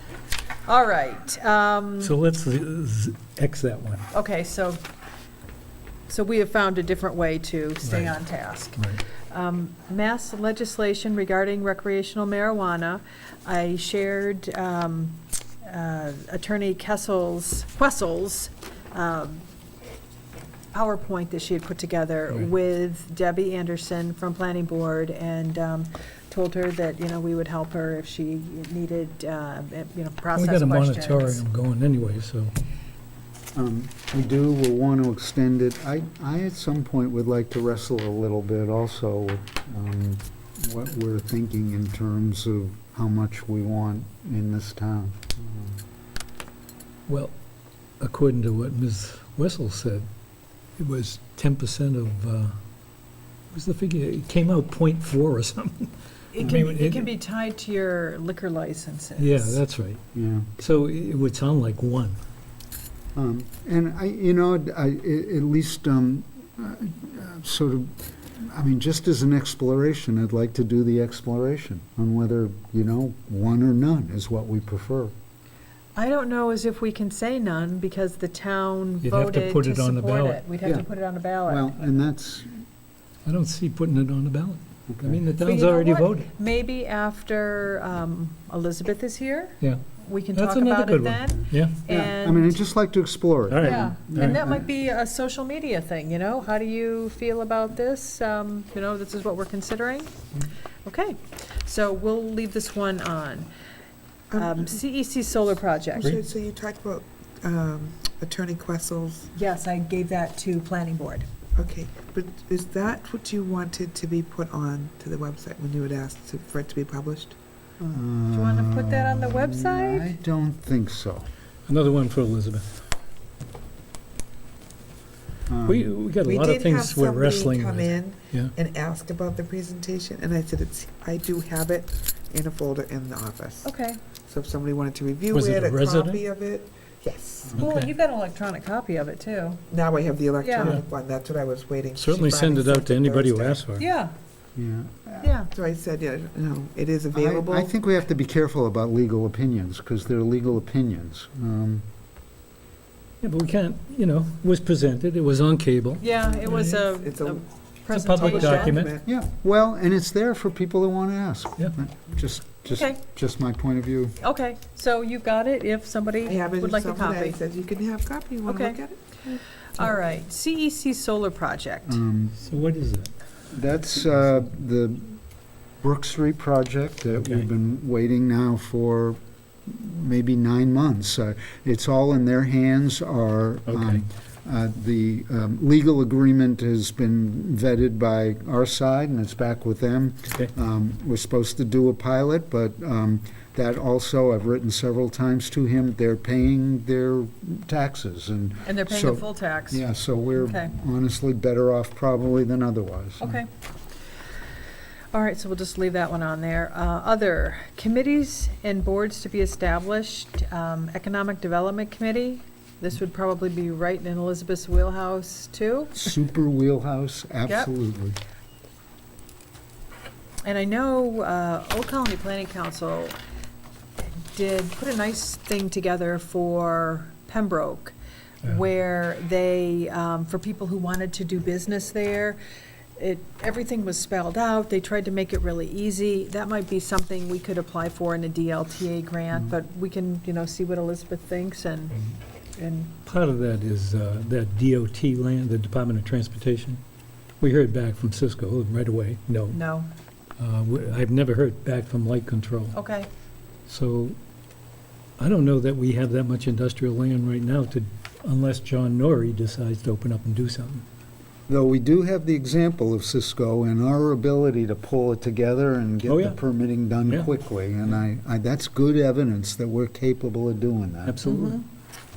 All right. um, So let's z- z- X that one. Okay, so, so we have found a different way to stay Right. on task. Right. Um, Mass legislation regarding recreational marijuana. I shared um, uh, Attorney Kessel's, Wessel's um, PowerPoint that she had put together Right. with Debbie Anderson from Planning Board and um, told her that, you know, we would help her if she needed, uh, you know, We process got a questions. moratorium going anyway, so Um, We do, we'll want to extend it. I, I at some point would like to wrestle a little bit also with um, what we're thinking in terms of how much we want in this town. Mm-hmm. Well, according to what Ms. Wessel said, it was ten percent of, uh, what was the figure? It came out point four or something. It I can, mean, it it- can be tied to your liquor licenses. Yeah, that's right. Yeah. So it would sound like one. Um, And I, you know, I, a- at least, um, uh, sort of, I mean, just as an exploration, I'd like to do the exploration on whether, you know, one or none is what we prefer. I don't know as if we can say none because the town You'd have to voted put to it on the support ballot. it. We'd have Yeah. to put it on a ballot. Well, and that's, I don't see putting it on the ballot. I okay. mean, the But you town's know already what? voted. Maybe after um, Elizabeth is here, Yeah, we can That's talk another about it good then. one. yeah. Yeah, I mean, I'd And, just like to explore it. All right. yeah, All and that right. might be a social media thing, you know? How do you feel about this? Um, You know, this is what we're considering? Mm-hmm. Okay, so we'll leave this one on. Um, CEC Solar Project. Great. So so you talked about um, Attorney Quessel's, Yes, I gave that to Planning Board. okay, but is that what you wanted to be put on to the website when you had asked to- for it to be published? Do you wanna put that on the website? Uh, I don't think so. Another one for Elizabeth. Um, We, we got a We lot of did have things we're somebody wrestling come with. in Yeah, and ask about the presentation, and I said, it's, I do have it in a folder in the office. Okay. So if somebody wanted to review Was it, it a a resident? copy of it, yes. Well, Okay. you've got an electronic copy of it, too. Now I have the electronic Yeah. one, that's what I was waiting. She certainly finally send it out sent to anybody who Thursday. asks for it. Yeah, Yeah. yeah. So I said, yeah, no, it is I- available. I think we have to be careful about legal opinions, because they're legal opinions. Um, Yeah, but we can't, you know, it was presented, it was on cable. Yeah, it was a It's a a It's a public presentation. document. Yeah, well, and it's there for people that want to ask. Yeah. Just, just, Okay. just my point of view. Okay, so you've got it if somebody I have it in would like a some way. copy. It says you can have copy, you want to Okay. look at it? All right, CEC Solar Project. Um, So what is it? That's uh, the Brooks Street project that Okay. we've been waiting now for maybe nine months. Uh, It's all in their hands, our, Okay. um, uh, the um, legal agreement has been vetted by our side, and it's back with them. Okay. Um, We're supposed to do a pilot, but um, that also, I've written several times to him, they're paying their taxes, and, And they're paying the So- full tax. yeah, so we're Okay. honestly better off probably than otherwise. Okay. All right, so we'll just leave that one on there. Uh, Other, committees and boards to be established, um, Economic Development Committee. This would probably be right in Elizabeth's wheelhouse, too. Super wheelhouse, absolutely. And I know uh, Old Colony Planning Council did put a nice thing together for Pembroke, Yeah. where they, um, for people who wanted to do business there, it, everything was spelled out, they tried to make it really easy. That might be something we could apply for in a DLTA grant, but we can, you know, see what Elizabeth thinks and, and, Part of that is uh, that DOT land, the Department of Transportation. We heard back from Cisco right away, no. no, Uh, we- I've never heard back from Light Control. okay. So I don't know that we have that much industrial land right now to, unless John Norrie decides to open up and do something. Though we do have the example of Cisco and our ability to pull it together and Oh, get yeah. the permitting done Yeah. quickly. And I, I, that's good evidence that we're capable of doing that. Absolutely.